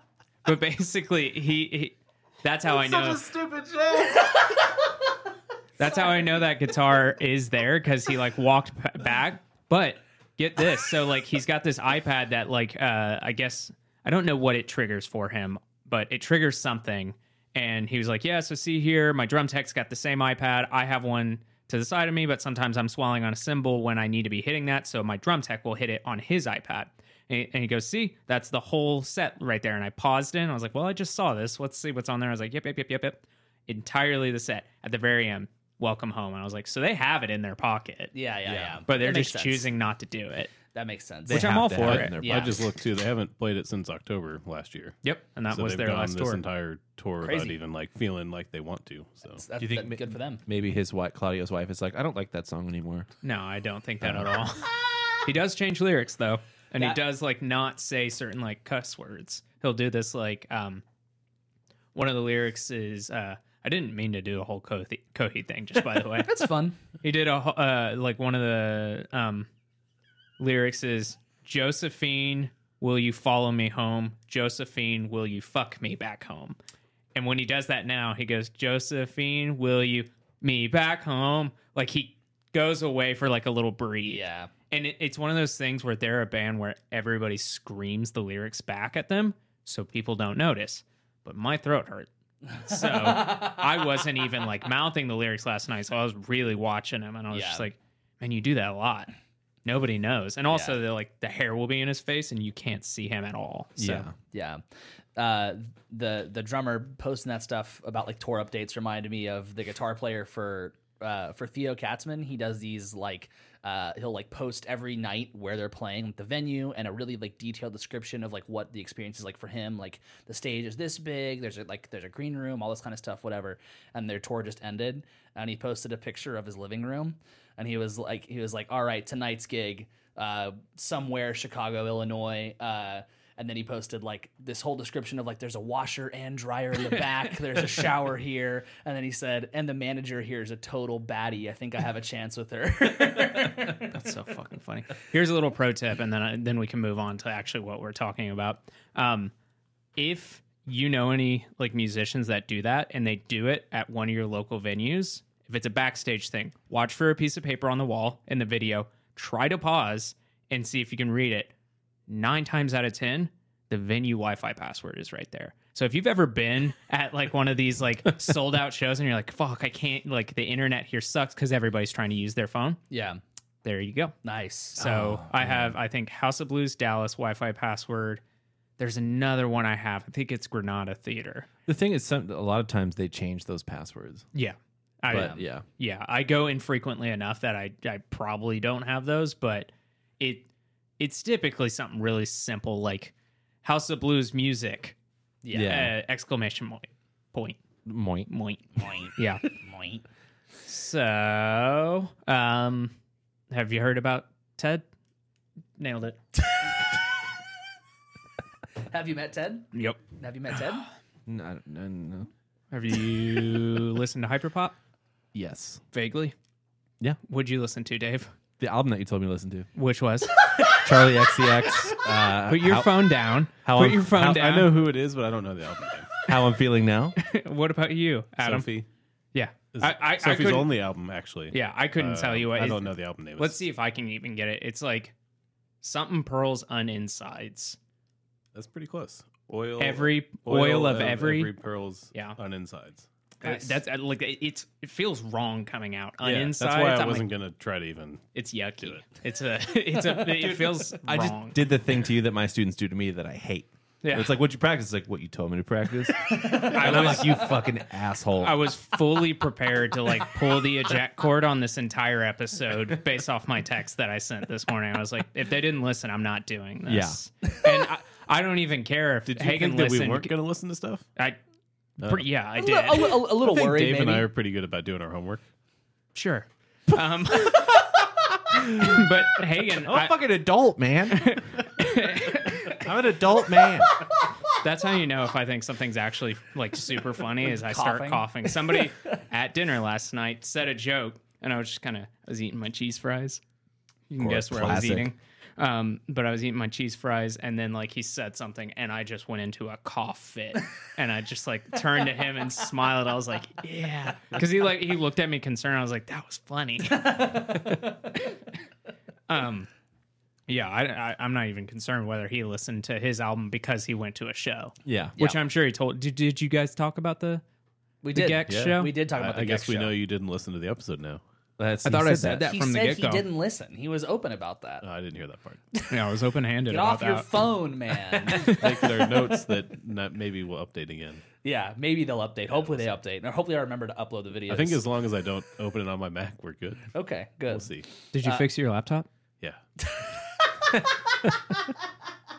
but basically, he, he that's how I know. stupid that's how I know that guitar is there because he like walked p- back. But get this, so like he's got this iPad that like uh I guess I don't know what it triggers for him, but it triggers something. And he was like, "Yeah, so see here, my drum tech's got the same iPad. I have one to the side of me, but sometimes I'm swallowing on a cymbal when I need to be hitting that, so my drum tech will hit it on his iPad." And and he goes, "See, that's the whole set right there." And I paused in. I was like, "Well, I just saw this. Let's see what's on there." I was like, "Yep, yep, yep, yep, yep." Entirely the set at the very end. Welcome home. And I was like, "So they have it in their pocket." Yeah, yeah, yeah. But they're That makes just sense. choosing not to do it. That makes sense. They which I'm have all to for have it. in their Yeah. I just looked too. They haven't played it since October last year. Yep. And that so was they've their gone last this tour. entire tour Crazy. without even like feeling like they want to. So That's, Do you think that- good for them? Maybe his wife, Claudio's wife, is like, I don't like that song anymore. No, I don't think Oh. that at all. he does change lyrics though, and That- he does like not say certain like cuss words. He'll do this like um one of the lyrics is uh I didn't mean to do a whole Coheed Coheed thing just by the way. That's fun. He did a wh- uh like one of the um lyrics is Josephine, will you follow me home? Josephine, will you fuck me back home? And when he does that now, he goes, Josephine, will you me back home? Like he goes away for like a little breathe. Yeah. And it, it's one of those things where they're a band where everybody screams the lyrics back at them so people don't notice. But my throat hurt. So I wasn't even like mouthing the lyrics last night. So I was really watching them and I was Yeah. just like, man, you do that a lot. Nobody knows. And also, the, like the hair will be in his face and you can't see him at all. So. Yeah. Yeah. Uh, the the drummer posting that stuff about like tour updates reminded me of the guitar player for uh, for Theo Katzman. He does these like uh, he'll like post every night where they're playing the venue and a really like detailed description of like what the experience is like for him. Like the stage is this big. There's a, like there's a green room, all this kind of stuff, whatever. And their tour just ended, and he posted a picture of his living room, and he was like he was like, all right, tonight's gig, uh, somewhere Chicago, Illinois. Uh, and then he posted like this whole description of like there's a washer and dryer in the back, there's a shower here, and then he said, and the manager here is a total baddie. I think I have a chance with her. That's so fucking funny. Here's a little pro tip, and then I, then we can move on to actually what we're talking about. Um, if you know any like musicians that do that and they do it at one of your local venues, if it's a backstage thing, watch for a piece of paper on the wall in the video. Try to pause and see if you can read it. Nine times out of ten, the venue Wi-Fi password is right there. So if you've ever been at like one of these like sold out shows and you're like, fuck, I can't like the internet here sucks because everybody's trying to use their phone. yeah, There you go. nice. So I have, I think, House of Blues, Dallas, Wi Fi password. There's another one I have. I think it's Granada Theater. The thing is, some, a lot of times they change those passwords. Yeah. I, But yeah, yeah. I go infrequently enough that I, I probably don't have those, but it it's typically something really simple like House of Blues music, yeah, Yeah. uh, exclamation point, point, moink. point. Moink, Yeah. Oh, moink. So, um, have you heard about Ted? Nailed it. Have you met Ted? Yep. Have you met Ted? No, no, no. Have you listened to Hyperpop? Yes, Vaguely. Yeah. Would you listen to Dave? the album that you told me to listen to, Which was? Charlie XCX. Uh, Put your how, phone down. how Put I'm- your phone how- I down. I know who it is, but I don't know the album name. how I'm feeling now. what about you, Adam? Sophie. Yeah. Is I, I, I Sophie's couldn't, only album, actually. Yeah, I couldn't Uh, tell you what. I it- don't know the album name. Let's see if I can even get it. It's like something pearls on insides. That's pretty close. Oil. Every oil, of, every. pearls Yeah. on insides. Uh, that's uh, like it- it's it feels wrong coming out on Yeah, insides. That's why I I'm wasn't Like, gonna try to even. it's yucky. It's a. It's a. It feels I just wrong. did the thing to you that my students do to me that I hate. Yeah. It's like what you practice, like what you told me to practice. I And I'm was- like, you fucking asshole. I was fully prepared to like pull the eject cord on this entire episode based off my text that I sent this morning. I was like, if they didn't listen, I'm not doing this. Yeah. And I, I don't even care if Did you Hagen think that we listened. weren't Oh. gonna listen to stuff? I, pre- yeah, I A, did. li- a, li- a I little think worried, Dave maybe. and I are pretty good about doing our homework. Sure. Um, but Hagen, I'm a I- fucking adult, man. I'm an adult man. that's how you know if I think something's actually like super funny is I start Coughing. coughing. Somebody at dinner last night said a joke, and I was just kind of I was eating my cheese fries. You can guess where classic. I was eating. Um, but I was eating my cheese fries, and then like he said something, and I just went into a cough fit, and I just like turned to him and smiled. I was like, "Yeah," because he like he looked at me concerned. I was like, "That was funny." um, yeah, I, I I'm not even concerned whether he listened to his album because he went to a show Yeah. which I'm sure he told. Did, did you guys talk about the we the did. Gex Yeah. show? We did talk about I, the I guess Gex we show. know you didn't listen to the episode now. That's, I you thought I said that He from the said get go. he didn't listen. He was open about that. No, Uh, I didn't hear that part. Yeah, I was open handed Get off about your that. phone, man. I think there are notes that not, maybe we'll update again. Yeah, maybe they'll update. Hopefully they update. Or hopefully I remember to upload the video. I think as long as I don't open it on my Mac, we're good. okay, good. We'll see. Did Uh, you fix your laptop? Yeah.